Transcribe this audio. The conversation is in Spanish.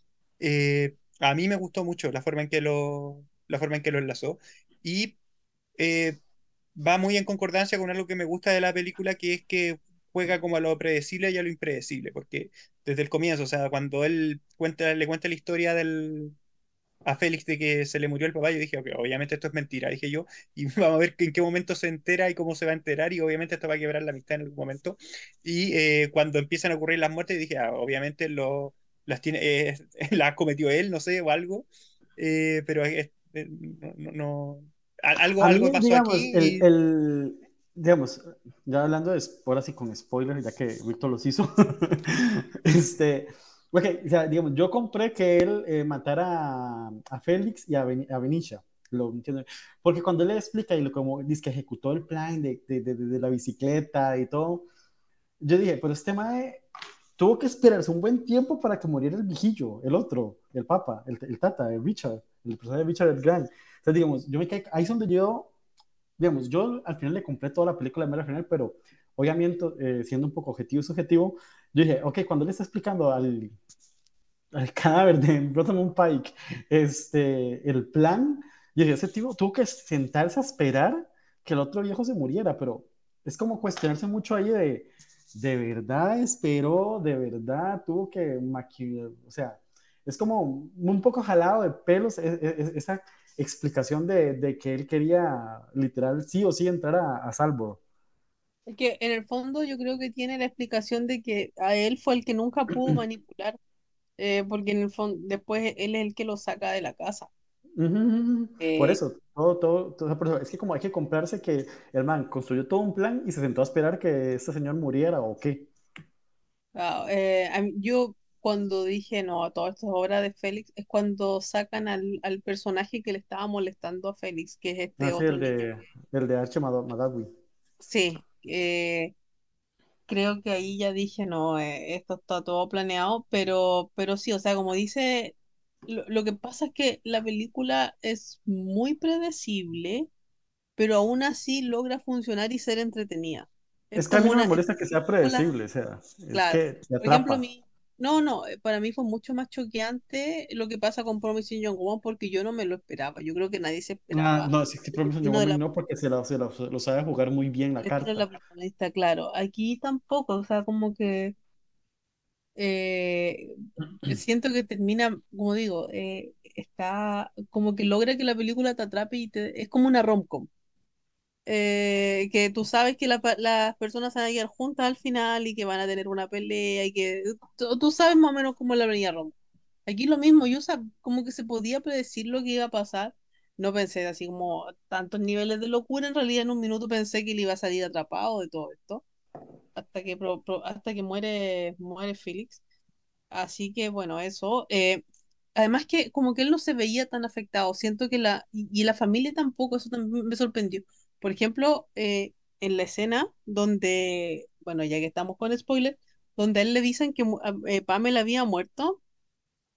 A mí me gustó mucho la forma en que lo, la forma en que lo enlazó y va muy en concordancia con algo que me gusta de la película, que es que juega como a lo predecible y a lo impredecible, porque desde el comienzo, o sea, cuando él cuenta, le cuenta la historia del, a Félix de que se le murió el papá, yo dije, ok, obviamente esto es mentira, dije yo, y vamos a ver en qué momento se entera y cómo se va a enterar, y obviamente esto va a quebrar la amistad en algún momento. Y eh, cuando empiezan a ocurrir las muertes, dije, ah, obviamente lo, las, tiene, eh, las cometió él, no sé, o algo, eh, pero eh, no, no- algo, mí, algo pasó digamos, aquí el, y el- digamos, ya hablando de, ahora sí con spoilers, ya que Víctor los hizo, este, ok, o sea, digamos, yo compré que él eh, matara a, a Félix y a, Ben- a Benicia, lo entiendo, porque cuando él le explica y lo como dice que ejecutó el plan de, de, de, de la bicicleta y todo, yo dije, pero este mae tuvo que esperarse un buen tiempo para que muriera el viejillo, el otro, el papa, el, el tata, el Richard, el personaje de Richard el Gran. Entonces, digamos, yo me caí, ahí es donde yo, digamos, yo al final le compré toda la película de Mera final, pero obviamente, eh, siendo un poco objetivo y subjetivo, yo dije, ok, cuando le está explicando al, al cadáver de Rosamund Pike este, el plan, yo dije, ese tipo tuvo que sentarse a esperar que el otro viejo se muriera, pero es como cuestionarse mucho ahí de, de verdad esperó, de verdad tuvo que maquillar, o sea, es como un poco jalado de pelos e- e- e- esa explicación de, de que él quería literal sí o sí entrar a, a salvo. Es que en el fondo yo creo que tiene la explicación de que a él fue el que nunca pudo manipular, eh, porque en el fondo después él es el que lo saca de la casa. Por Eh, eso, todo, todo, todo- por eso, es que como hay que comprarse que el man construyó todo un plan y se sentó a esperar que este señor muriera o qué. ah, eh, yo cuando dije, no, todo esto es obra de Félix, es cuando sacan al, al personaje que le estaba molestando a Félix, que es este Ah, sí, otro el de, el de Madawi. Sí, eh, creo que ahí ya dije, no, eh, esto está todo planeado, pero, pero sí, o sea, como dice, lo, lo que pasa es que la película es muy predecible, pero aún así logra funcionar y ser entretenida. Es Es que a mí no me es molesta que sea la, predecible, o sea, es claro, que te por ejemplo, mí, no, no, eh, para mí fue mucho más choqueante lo que pasa con Promising Young Woman porque yo no me lo esperaba, yo creo que nadie se Ah, esperaba no, sí, sí, el Promising Young Woman la no, porque se, la, se la- se lo sabe jugar muy bien la la carta. protagonista, claro. Aquí tampoco, o sea, como que eh, siento que termina, como digo, eh, está como que logra que la película te atrape y te, es como una rom-com. Eh, que tú sabes que la las personas van a llegar juntas al final y que van a tener una pelea y que tú, sabes más o menos cómo es la venía rom. Aquí lo mismo, yo sab- como que se podía predecir lo que iba a pasar. No pensé así como tantos niveles de locura, en realidad en un minuto pensé que él iba a salir atrapado de todo esto, hasta que, pro- hasta que muere, muere Felix. Así que bueno, eso. eh, además que como que él no se veía tan afectado, siento que la, y, la familia tampoco, eso también me sorprendió. Por ejemplo, eh, en la escena donde, bueno, ya que estamos con spoiler, donde a él le dicen que eh, Pamela había muerto,